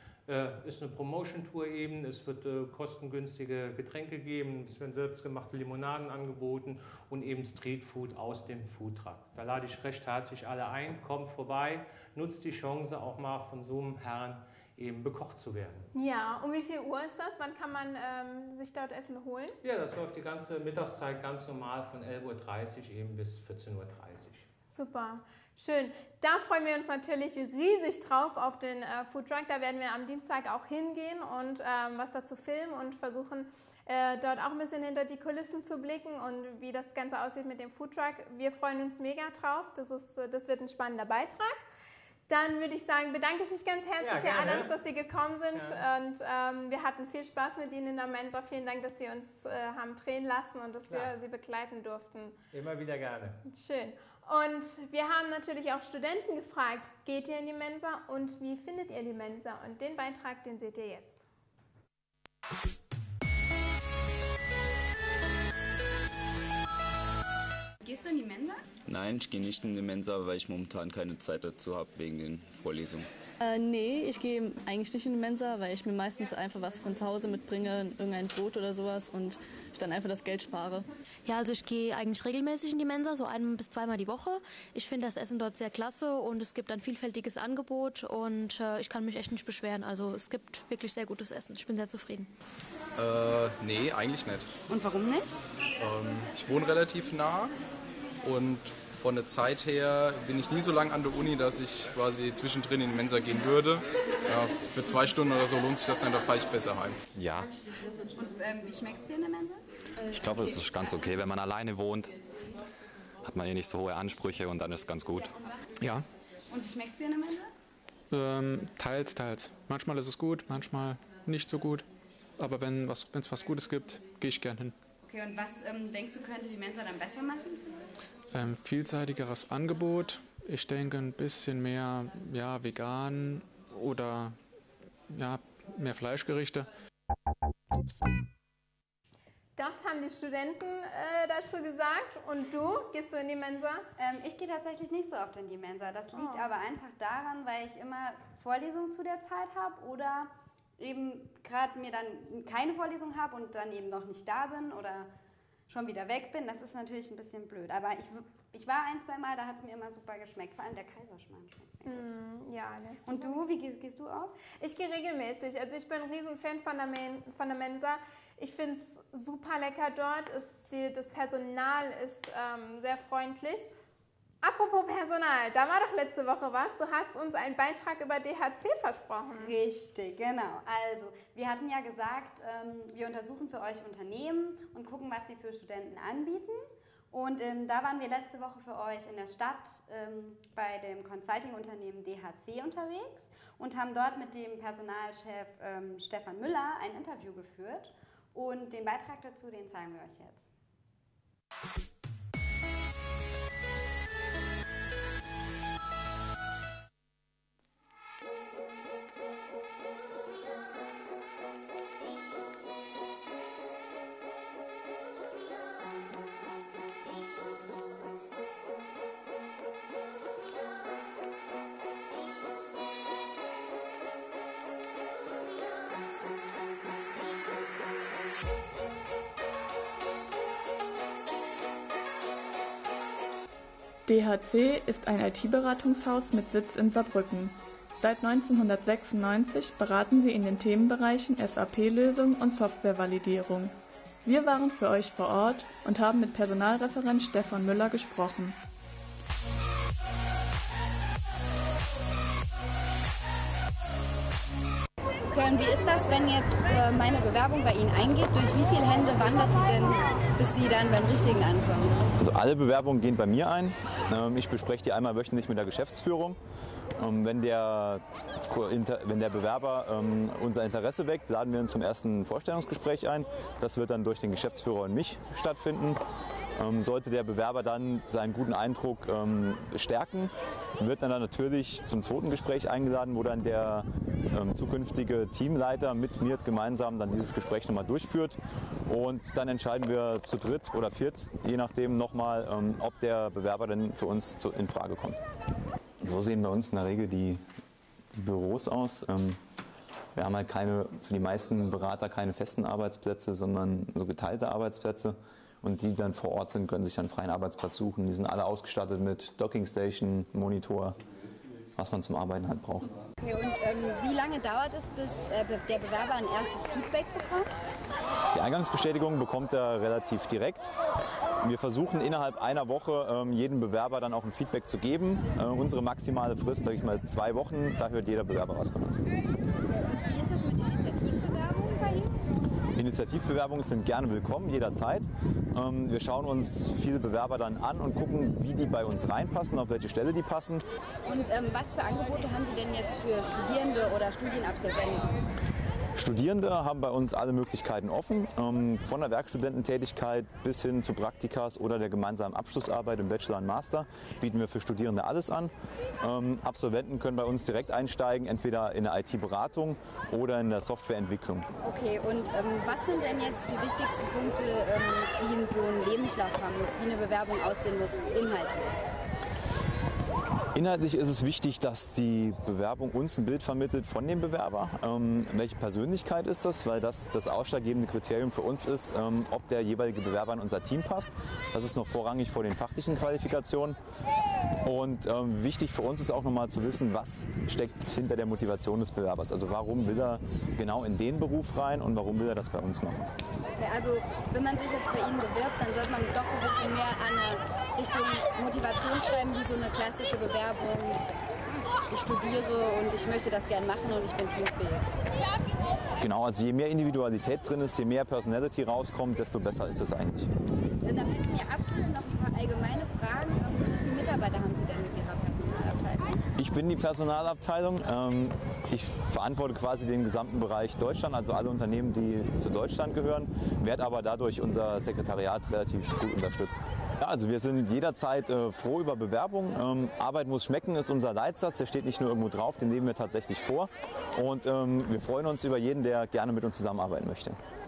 Äh, ist eine Promotion-Tour eben, es wird äh, kostengünstige Getränke geben, es werden selbstgemachte Limonaden angeboten und eben Streetfood aus dem Foodtruck. Da lade ich recht herzlich alle ein, kommt vorbei, nutzt die Chance auch mal von so einem Herrn eben bekocht zu werden. Ja, um wie viel Uhr ist das? Wann kann man ähm, sich dort Essen holen? Ja, das läuft die ganze Mittagszeit ganz normal von 11.30 Uhr eben bis 14.30 Uhr. Super, schön. Da freuen wir uns natürlich riesig drauf auf den äh, Food Truck. Da werden wir am Dienstag auch hingehen und ähm, was dazu filmen und versuchen, äh, dort auch ein bisschen hinter die Kulissen zu blicken und wie das Ganze aussieht mit dem Food Truck. Wir freuen uns mega drauf. Das, ist, äh, das wird ein spannender Beitrag. Dann würde ich sagen, bedanke ich mich ganz herzlich, Ja, Herr. Adams, dass Sie gekommen sind. Gerne. Und ähm, wir hatten viel Spaß mit Ihnen in der Mensa. Vielen Dank, dass Sie uns äh, haben drehen lassen und dass wir Ja. Sie begleiten durften. Immer wieder gerne. Schön. Und wir haben natürlich auch Studenten gefragt, geht ihr in die Mensa und wie findet ihr die Mensa? Und den Beitrag, den seht ihr jetzt. Gehst du in die Mensa? Nein, ich gehe nicht in die Mensa, weil ich momentan keine Zeit dazu habe wegen den Vorlesungen. Äh, nee, ich gehe eigentlich nicht in die Mensa, weil ich mir meistens einfach was von zu Hause mitbringe, irgendein Brot oder sowas und ich dann einfach das Geld spare. Ja, also ich gehe eigentlich regelmäßig in die Mensa, so ein bis zweimal die Woche. Ich finde das Essen dort sehr klasse und es gibt ein vielfältiges Angebot und äh, ich kann mich echt nicht beschweren. Also es gibt wirklich sehr gutes Essen. Ich bin sehr zufrieden. Äh, nee, eigentlich nicht. Und warum nicht? Ähm, ich wohne relativ nah und von der Zeit her bin ich nie so lange an der Uni, dass ich quasi zwischendrin in die Mensa gehen würde. Ja, für zwei Stunden oder so lohnt sich das dann, da fahre ich besser heim. Ja, Und ähm, wie schmeckt es dir in der Mensa? ich glaube, es ist ganz okay. Wenn man alleine wohnt, hat man eh nicht so hohe Ansprüche und dann ist es ganz gut. Ja, Und wie schmeckt es dir in der Mensa? ähm, teils, teils. Manchmal ist es gut, manchmal nicht so gut. aber wenn es was, was Gutes gibt, gehe ich gern hin. Okay, und was ähm, denkst du, könnte die Mensa dann besser machen? Ähm, vielseitigeres Angebot. Ich denke ein bisschen mehr ja, vegan oder ja, mehr Fleischgerichte. Das haben die Studenten äh, dazu gesagt. Und du, gehst du in die Mensa? Ähm, ich gehe tatsächlich nicht so oft in die Mensa. Das liegt Oh. aber einfach daran, weil ich immer Vorlesungen zu der Zeit habe oder eben gerade mir dann keine Vorlesung habe und dann eben noch nicht da bin oder schon wieder weg bin. Das ist natürlich ein bisschen blöd. Aber ich, ich war ein, zwei Mal, da hat es mir immer super geschmeckt. Vor allem der Kaiserschmarrn schmeckt. Mm, ja, ist Und du, wie gehst, gehst du auf? Ich gehe regelmäßig. Also ich bin ein Riesenfan von der, Men von der Mensa. Ich finde es super lecker dort. Es, die, das Personal ist ähm, sehr freundlich. Apropos Personal, da war doch letzte Woche was. Du hast uns einen Beitrag über DHC versprochen. Richtig, genau. Also, wir hatten ja gesagt, ähm, wir untersuchen für euch Unternehmen und gucken, was sie für Studenten anbieten. Und ähm, da waren wir letzte Woche für euch in der Stadt ähm, bei dem Consulting-Unternehmen DHC unterwegs und haben dort mit dem Personalchef ähm, Stefan Müller ein Interview geführt. Und den Beitrag dazu, den zeigen wir euch jetzt. DHC ist ein IT-Beratungshaus mit Sitz in Saarbrücken. Seit 1996 beraten sie in den Themenbereichen SAP-Lösung und Softwarevalidierung. Wir waren für euch vor Ort und haben mit Personalreferent Stefan Müller gesprochen. Okay, und wie ist das, wenn jetzt äh, meine Bewerbung bei Ihnen eingeht? Durch wie viele Hände wandert sie denn, bis sie dann beim Richtigen ankommt? Also alle Bewerbungen gehen bei mir ein. Ähm, Ich bespreche die einmal wöchentlich mit der Geschäftsführung. Ähm, Wenn der, wenn der Bewerber ähm, unser Interesse weckt, laden wir ihn zum ersten Vorstellungsgespräch ein. Das wird dann durch den Geschäftsführer und mich stattfinden. Sollte der Bewerber dann seinen guten Eindruck stärken, wird dann natürlich zum zweiten Gespräch eingeladen, wo dann der ähm, zukünftige Teamleiter mit mir gemeinsam dann dieses Gespräch nochmal durchführt. Und dann entscheiden wir zu dritt oder viert, je nachdem nochmal, ähm, ob der Bewerber denn für uns zu, in Frage kommt. So sehen bei uns in der Regel die, die Büros aus. Ähm, wir haben halt keine, für die meisten Berater keine festen Arbeitsplätze, sondern so geteilte Arbeitsplätze. Und die, dann vor Ort sind, können sich dann einen freien Arbeitsplatz suchen. Die sind alle ausgestattet mit Dockingstation, Monitor, was man zum Arbeiten halt braucht. Okay, und ähm, wie lange dauert es, bis äh, der Bewerber ein erstes Feedback bekommt? Die Eingangsbestätigung bekommt er relativ direkt. Wir versuchen innerhalb einer Woche ähm, jedem Bewerber dann auch ein Feedback zu geben. Äh, unsere maximale Frist, sage ich mal, ist zwei Wochen. Da hört jeder Bewerber was von uns. Wie ist es mit Initiativbewerbungen bei Ihnen? Initiativbewerbungen sind gerne willkommen, jederzeit. Ähm, wir schauen uns viele Bewerber dann an und gucken, wie die bei uns reinpassen, auf welche Stelle die passen. Und ähm, was für Angebote haben Sie denn jetzt für Studierende oder Studienabsolventen? Studierende haben bei uns alle Möglichkeiten offen, ähm, von der Werkstudententätigkeit bis hin zu Praktikas oder der gemeinsamen Abschlussarbeit im Bachelor und Master bieten wir für Studierende alles an. Ähm, Absolventen können bei uns direkt einsteigen, entweder in der IT-Beratung oder in der Softwareentwicklung. Okay, und ähm, was sind denn jetzt die wichtigsten Punkte, ähm, die so ein Lebenslauf haben muss, wie eine Bewerbung aussehen muss, inhaltlich? Inhaltlich ist es wichtig, dass die Bewerbung uns ein Bild vermittelt von dem Bewerber. Ähm, welche Persönlichkeit ist das? Weil das das ausschlaggebende Kriterium für uns ist, ähm, ob der jeweilige Bewerber in unser Team passt. Das ist noch vorrangig vor den fachlichen Qualifikationen. Und ähm, wichtig für uns ist auch nochmal zu wissen, was steckt hinter der Motivation des Bewerbers. Also warum will er genau in den Beruf rein und warum will er das bei uns machen. Okay, also wenn man sich jetzt bei Ihnen bewirbt, dann sollte man doch so ein bisschen mehr an eine Richtung Motivation schreiben, wie so eine klassische Bewerbung. Ich studiere und ich möchte das gern machen und ich bin teamfähig. Genau, also je mehr Individualität drin ist, je mehr Personality rauskommt, desto besser ist es eigentlich. Dann hätten wir abschließend noch ein paar allgemeine Fragen. Viele Mitarbeiter haben Sie denn in Ihrer Personalabteilung? Ich bin die Personalabteilung. Ähm, Ich verantworte quasi den gesamten Bereich Deutschland, also alle Unternehmen, die zu Deutschland gehören, werde aber dadurch unser Sekretariat relativ gut unterstützt. Ja, also wir sind jederzeit äh, froh über Bewerbungen. Ähm, Arbeit muss schmecken ist unser Leitsatz. Der steht nicht nur irgendwo drauf, den nehmen wir tatsächlich vor. Und ähm, wir freuen uns über jeden, der gerne mit uns zusammenarbeiten möchte.